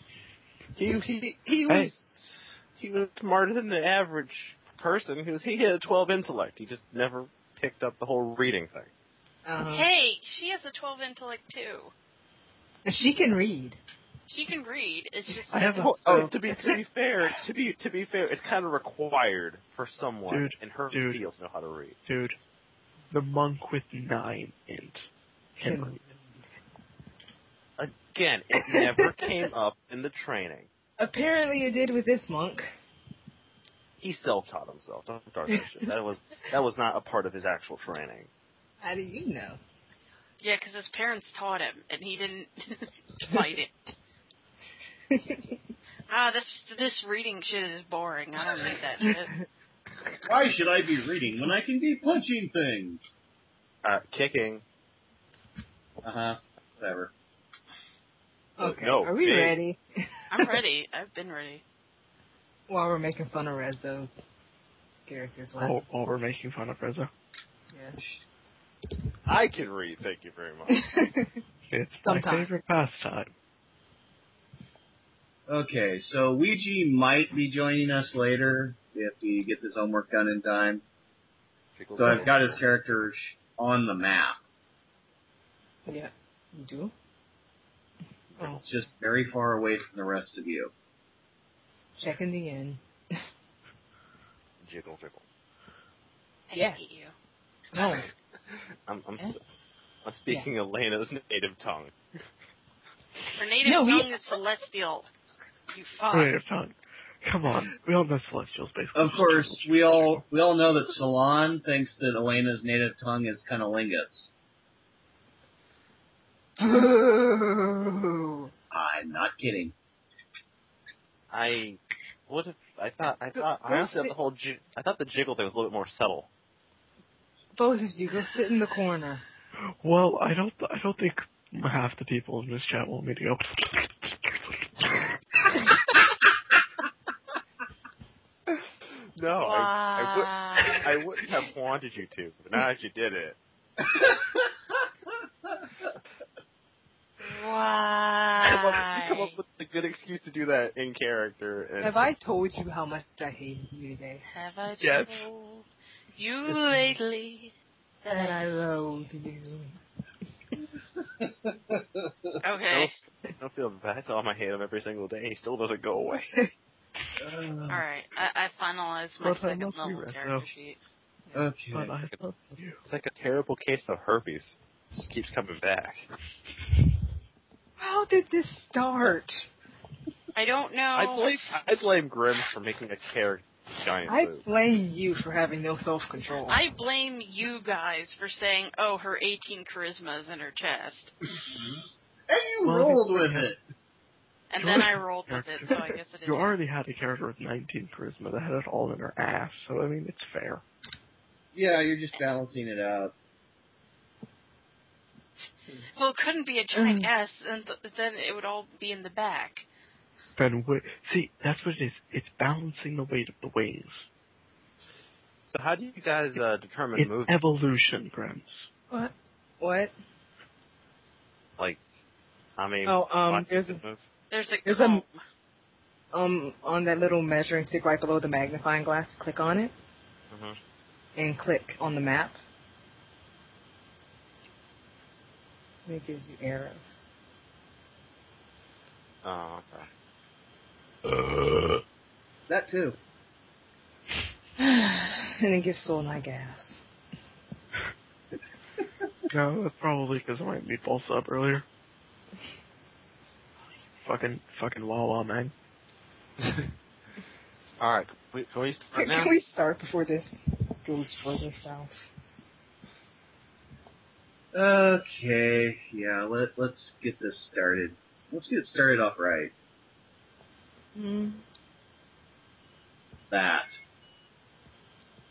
He he he Hey. was he was smarter than the average person. He was he had a twelve intellect. He just never picked up the whole reading thing. Uh, Hey, she has a 12 intellect too. she can read. She can read. It's just I have a- Oh, to be to be fair, to be to be fair, it's kind of required for someone Dude, in her dude. field to know how to read. Dude, the monk with nine int can Can read. Again, it never came up in the training. Apparently, it did with this monk. He self-taught himself. Don't start that shit. That was that was not a part of his actual training. How do you know? yeah, because his parents taught him, and he didn't fight it. Ah, this this reading shit is boring. I don't need that shit. Why should I be reading when I can be punching things? Uh, kicking. Uh huh. Whatever. okay, No, are we big. ready? I'm ready. I've been ready. While we're making fun of Rezo's characters. While, while we're making fun of Reza. I can read. Thank you very much. It's my Sometimes. favorite pastime. Okay, so Ouija might be joining us later if he gets his homework done in time. So I've got his character sh- on the map. yeah, you do. It's just very far away from the rest of you. Checking the end. Jiggle, jiggle. I Yes. hate you. No, I'm I'm, s- I'm speaking Elena's native tongue. Her native No, we- tongue is celestial. You fuck. Native tongue. Come on, we all know Celestial's basically. Of course, we all we all know that Salon thinks that Elena's native tongue is cunnilingus. Boo. I'm not kidding. I would have. I thought. I thought. Go I honestly sit- thought the whole. Ji- I thought the jiggle thing was a little bit more subtle. Both of you go sit in the corner. Well, I don't. I don't think half the people in this chat want me to go. No, I, I, would, Why? I wouldn't have wanted you to, but now that you did it, I love that you come Why? up with a good excuse to do that in character. And Have I told you how much I hate you today? Have I Yes. told you lately that That I... I loathe you. Okay. I don't feel bad. I tell him I hate him every single day. He still doesn't go away. Alright, I, I finalized my But I second love you, level Rezo. character sheet. Okay. But I love you. It's like a terrible case of herpes. Just keeps coming back. How did this start? I don't know. I blame I blame Grimm for making a character giant I boob. blame you for having no self control. I blame you guys for saying, "Oh, her 18 charisma is in her chest," And you Well, rolled with it. and Sure. then I rolled with it. So I guess it is. You already had a character with 19 charisma that had it all in her ass, so I mean, it's fair. Yeah, you're just balancing it out. Well, it couldn't be a giant Mm. S, and th- then it would all be in the back. Then wi- see, that's what it is. It's balancing the weight of the wings. So how do you guys uh, determine It's movement? evolution, Grims. what? What? Like, how many? Oh, um, there's a- move? There's a There's a- comb. Um, on that little measuring stick right below the magnifying glass, click on it Mhm. and click on the map. And it gives you arrows. Oh, okay. Uh. That too. and it gives Soul Knight gas. No, that's probably because of my meatball sub earlier. Fucking, fucking Wawa, man. All right. Can we, can we start now? can we start before this goes further south? Okay, yeah, let, let's get this started. Let's get started off right. Mm. That.